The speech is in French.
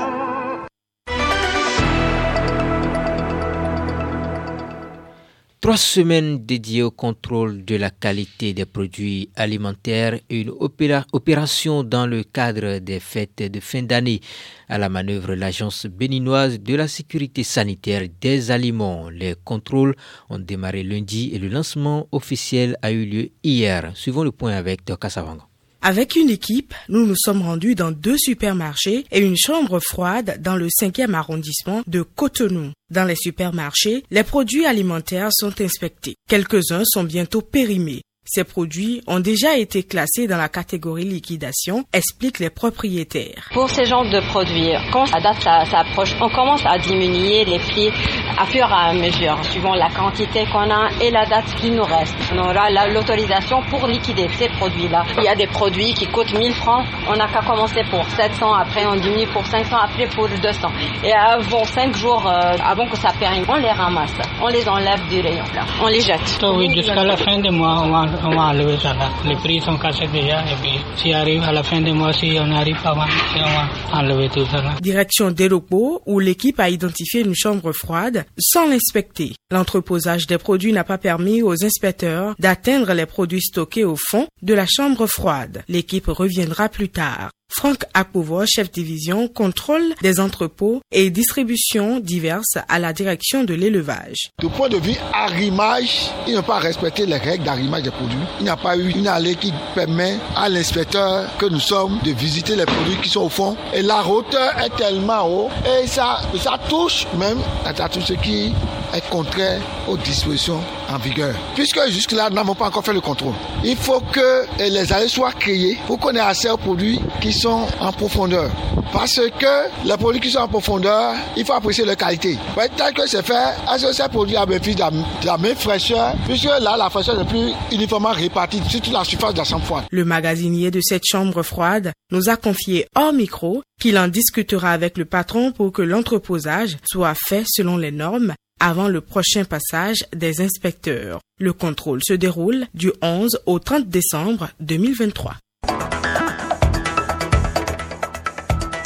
Trois semaines dédiées au contrôle de la qualité des produits alimentaires et une opération dans le cadre des fêtes de fin d'année. À la manœuvre, l'Agence béninoise de la sécurité sanitaire des aliments. Les contrôles ont démarré lundi et le lancement officiel a eu lieu hier. Suivons le point avec Dr. Avec une équipe, nous nous sommes rendus dans deux supermarchés et une chambre froide dans le 5e arrondissement de Cotonou. Dans les supermarchés, les produits alimentaires sont inspectés. Quelques-uns sont bientôt périmés. Ces produits ont déjà été classés dans la catégorie liquidation, expliquent les propriétaires. Pour ces genres de produits, quand la date s'approche, on commence à diminuer les prix à fur et à mesure, suivant la quantité qu'on a et la date qui nous reste. On aura l'autorisation pour liquider ces produits-là. Il y a des produits qui coûtent 1000 francs, on n'a qu'à commencer pour 700, après on diminue pour 500, après pour 200. Et avant 5 jours, euh, avant que ça périme, on les ramasse, on les enlève du rayon là, on les jette. oui, jusqu'à la fin du mois, on va si arrive à la fin mois, si on arrive enlever tout ça. Direction Delopo où l'équipe a identifié une chambre froide sans l'inspecter. L'entreposage des produits n'a pas permis aux inspecteurs d'atteindre les produits stockés au fond de la chambre froide. L'équipe reviendra plus tard. Franck Akouvo, chef division contrôle des entrepôts et distributions diverses à la direction de l'élevage. Du point de vue arrimage, il n'a pas respecté les règles d'arrimage des produits. Il n'y a pas eu une allée qui permet à l'inspecteur que nous sommes de visiter les produits qui sont au fond. Et la hauteur est tellement haut et ça, ça touche même à tout ce qui est contraire aux dispositions en vigueur. Puisque jusque-là, nous n'avons pas encore fait le contrôle. Il faut que les allées soient créées pour qu'on ait assez aux produits qui sont en profondeur. Parce que les produits qui sont en profondeur, il faut apprécier leur qualité. Ouais, tel que c'est fait, est-ce que ces produits la, de la même fraîcheur? Puisque là, la fraîcheur n'est plus uniformément répartie sur toute la surface de la chambre froide. Le magasinier de cette chambre froide nous a confié hors micro qu'il en discutera avec le patron pour que l'entreposage soit fait selon les normes avant le prochain passage des inspecteurs. Le contrôle se déroule du 11 au 30 décembre 2023.